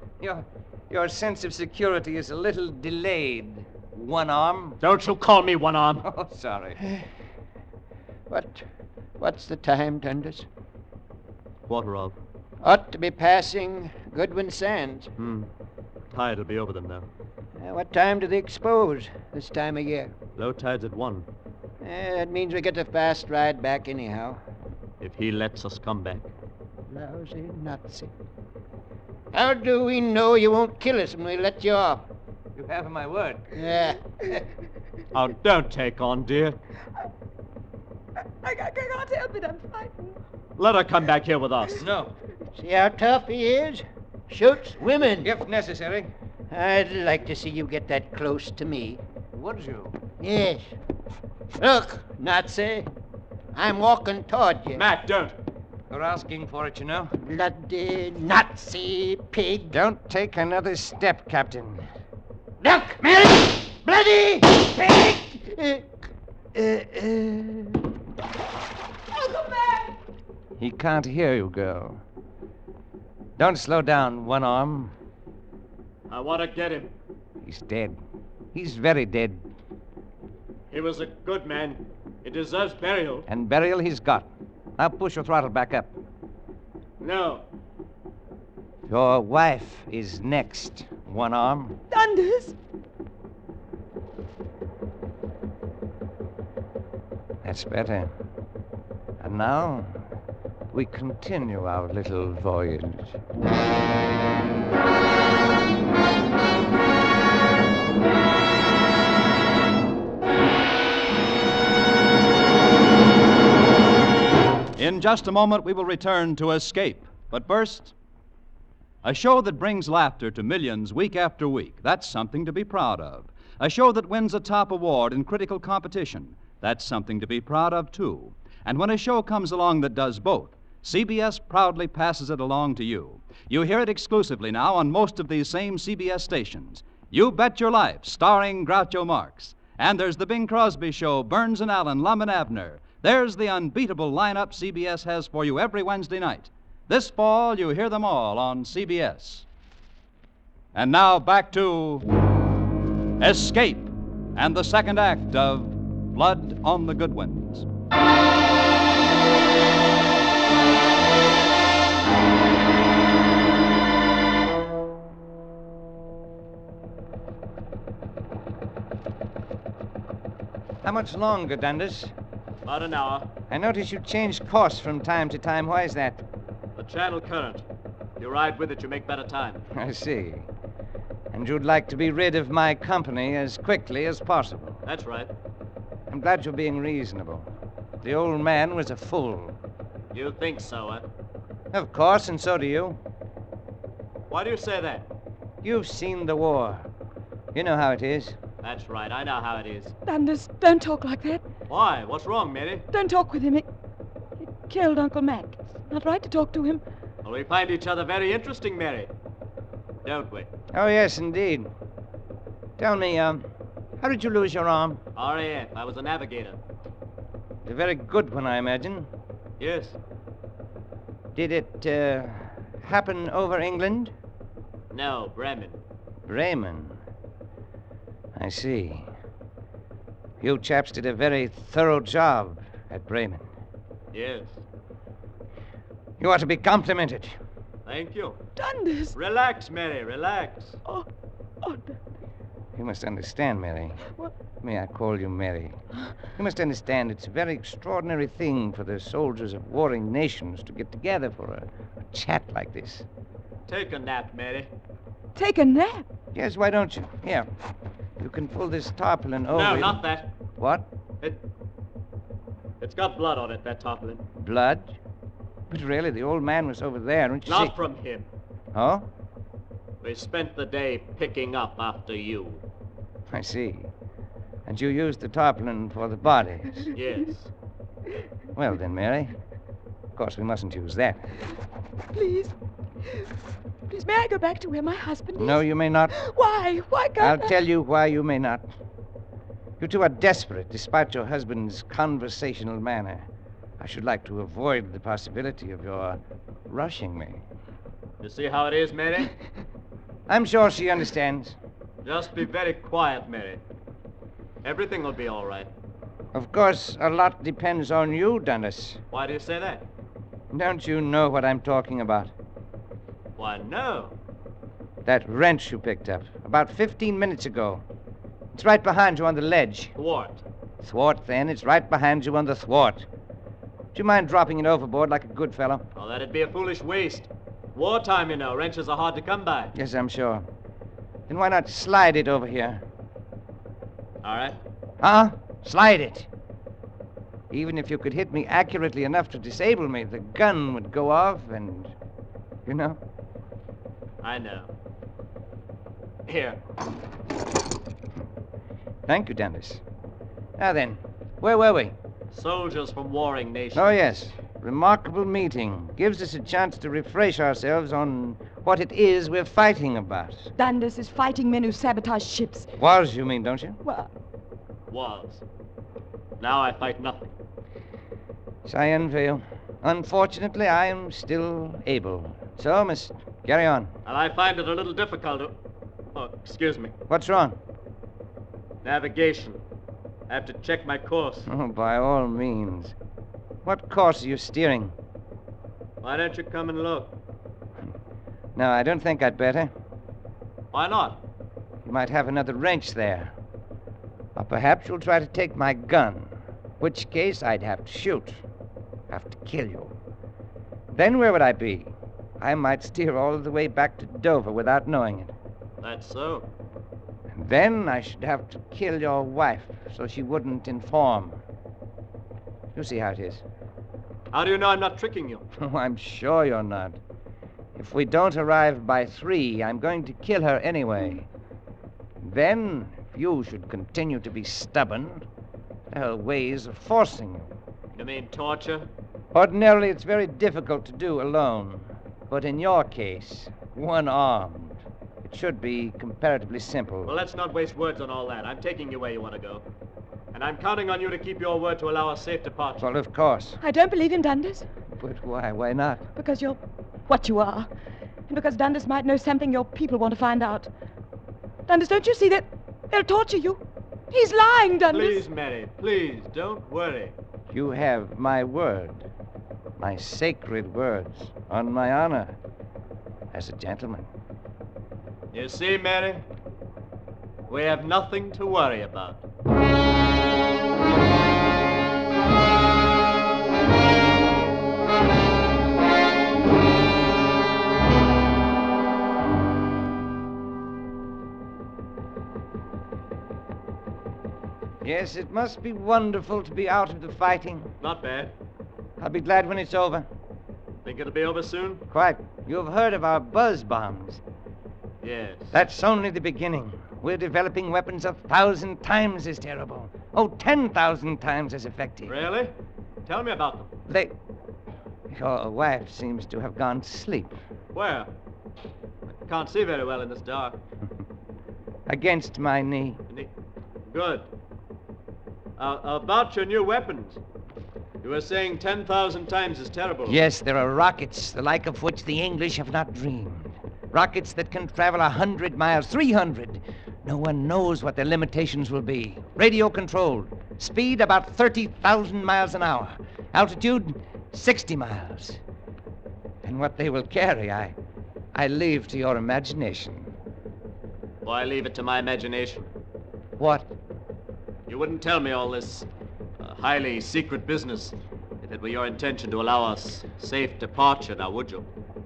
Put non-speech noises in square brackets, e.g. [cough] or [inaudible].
Your, your sense of security is a little delayed. One arm? [laughs] Don't you call me one arm. [laughs] Oh, sorry. what? What's the time, Dundas? Quarter of. Ought to be passing Goodwin Sands. Hmm. Tide will be over them, though. Uh, what time do they expose this time of year? Low tide's at one. Uh, that means we get a fast ride back anyhow. If he lets us come back. Lousy Nazi. How do we know you won't kill us when we let you off? You have my word. Yeah. Oh, don't take on, dear. I, I can't help it. I'm frightened. Let her come back here with us. No. see how tough he is? Shoots women. If necessary. I'd like to see you get that close to me. Would you? Yes. Look, Nazi. I'm walking toward you. Mac, don't. You're asking for it, you know. Bloody Nazi pig. Don't take another step, Captain. Look, Mary! Bloody pig! Uh, uh, uh. Uncle Mac! He can't hear you, girl. Don't slow down, one arm. I want to get him. He's dead. He's very dead. He was a good man. He deserves burial. And burial he's got. Now push your throttle back up. No. Your wife is next, one arm. Thunders! That's better. And now we continue our little voyage. In just a moment, we will return to Escape. But first, a show that brings laughter to millions week after week. That's something to be proud of. A show that wins a top award in critical competition. That's something to be proud of, too. And when a show comes along that does both, CBS proudly passes it along to you. You hear it exclusively now on most of these same CBS stations. You Bet Your Life, starring Groucho Marx. And there's The Bing Crosby Show, Burns and Allen, Lum and Abner. There's the unbeatable lineup CBS has for you every Wednesday night. This fall, you hear them all on CBS. And now back to Escape and the second act of Blood on the Goodwins. How much longer, Dundas? About an hour. I notice you change course from time to time. Why is that? The channel current. You ride with it, you make better time. I see. And you'd like to be rid of my company as quickly as possible. That's right. I'm glad you're being reasonable. The old man was a fool. You think so, eh? Of course, and so do you. Why do you say that? You've seen the war. You know how it is. That's right. I know how it is. Thunders, don't talk like that. Why? What's wrong, Mary? Don't talk with him. It, it killed Uncle Mac. It's not right to talk to him. Well, we find each other very interesting, Mary. Don't we? Oh, yes, indeed. Tell me, um, how did you lose your arm? RAF. I was a navigator. A very good one, I imagine. Yes. Did it, uh, happen over England? No, Bremen. Bremen. I see. You chaps did a very thorough job at Bremen. Yes. You are to be complimented. Thank you. Dundas. Relax, Mary, relax. Oh, oh, Dun- You must understand, Mary. What? May I call you [gasps] Mary? You must understand it's a very extraordinary thing for the soldiers of warring nations to get together for a, a chat like this. Take a nap, Mary. take a nap. Yes, why don't you? Here. You can pull this tarpaulin over. no, you. not that. What? It, it's got blood on it, that tarpaulin. Blood? But really, the old man was over there, don't you see? Not from him. Oh? We spent the day picking up after you. I see. And you used the tarpaulin for the bodies. Yes. well, then, Mary. Of course, we mustn't use that. Please. Please, may I go back to where my husband is? No, you may not. Why? Why I'll can't I- tell you why you may not. You two are desperate, despite your husband's conversational manner. I should like to avoid the possibility of your rushing me. You see how it is, Mary? I'm sure she understands. Just be very quiet, Mary. Everything will be all right. Of course, a lot depends on you, Dundas. Why do you say that? Don't you know what I'm talking about? Why, no. That wrench you picked up about 15 minutes ago. It's right behind you on the ledge. Thwart. Thwart, then. It's right behind you on the thwart. Do you mind dropping it overboard like a good fellow? Oh, that'd be a foolish waste. Wartime, you know. Wrenches are hard to come by. Yes, I'm sure. Then why not slide it over here? All right. Huh? Slide it. Even if you could hit me accurately enough to disable me, the gun would go off and. You know? I know. Here. Thank you, Dennis. Now then, where were we? Soldiers from warring nations. Oh, yes. Remarkable meeting. Gives us a chance to refresh ourselves on what it is we're fighting about. Dundas is fighting men who sabotage ships. Was, you mean, don't you? Well, Was. Now I fight nothing. Cyan Vale. Unfortunately, I am still able. So, must carry on. And I find it a little difficult to. Oh, excuse me. What's wrong? Navigation. I have to check my course. Oh, by all means. What course are you steering? Why don't you come and look? No, I don't think I'd better. Why not? You might have another wrench there. Or perhaps you'll try to take my gun, which case I'd have to shoot, have to kill you. Then where would I be? I might steer all the way back to Dover without knowing it. That's so. And then I should have to kill your wife so she wouldn't inform. You see how it is. [laughs] How do you know I'm not tricking you? Oh, I'm sure you're not. If we don't arrive by three, I'm going to kill her anyway. Then, if you should continue to be stubborn, there are ways of forcing you. You mean torture? Ordinarily, it's very difficult to do alone. But in your case, one armed, it should be comparatively simple. Well, let's not waste words on all that. I'm taking you where you want to go. And I'm counting on you to keep your word to allow a safe departure. well, of course. I don't believe in Dundas But why? Why not? because you're what you are, and because Dundas might know something your people want to find out. Dundas, don't you see that they'll torture you? He's lying, Dundas. Please, Mary, please, don't worry. You have my word, my sacred words, on my honor, as a gentleman. You see, Mary, we have nothing to worry about. Yes, it must be wonderful to be out of the fighting. Not bad. I'll be glad when it's over. Think it'll be over soon? Quite. You've heard of our buzz bombs. Yes. That's only the beginning. We're developing weapons a thousand times as terrible. Oh, ten thousand times as effective. Really? Tell me about them. They. Your wife seems to have gone to sleep Where? I can't see very well in this dark. against my knee. Ne- Good. Uh, about your new weapons. You were saying 10,000 times is terrible. Yes, there are rockets, the like of which the English have not dreamed. Rockets that can travel a hundred miles, three hundred, No one knows what their limitations will be. Radio controlled. Speed about 30,000 miles an hour. Altitude 60 miles. And what they will carry, I I leave to your imagination. Well, I leave it to my imagination. What? You wouldn't tell me all this uh, highly secret business if it were your intention to allow us safe departure, now, would you?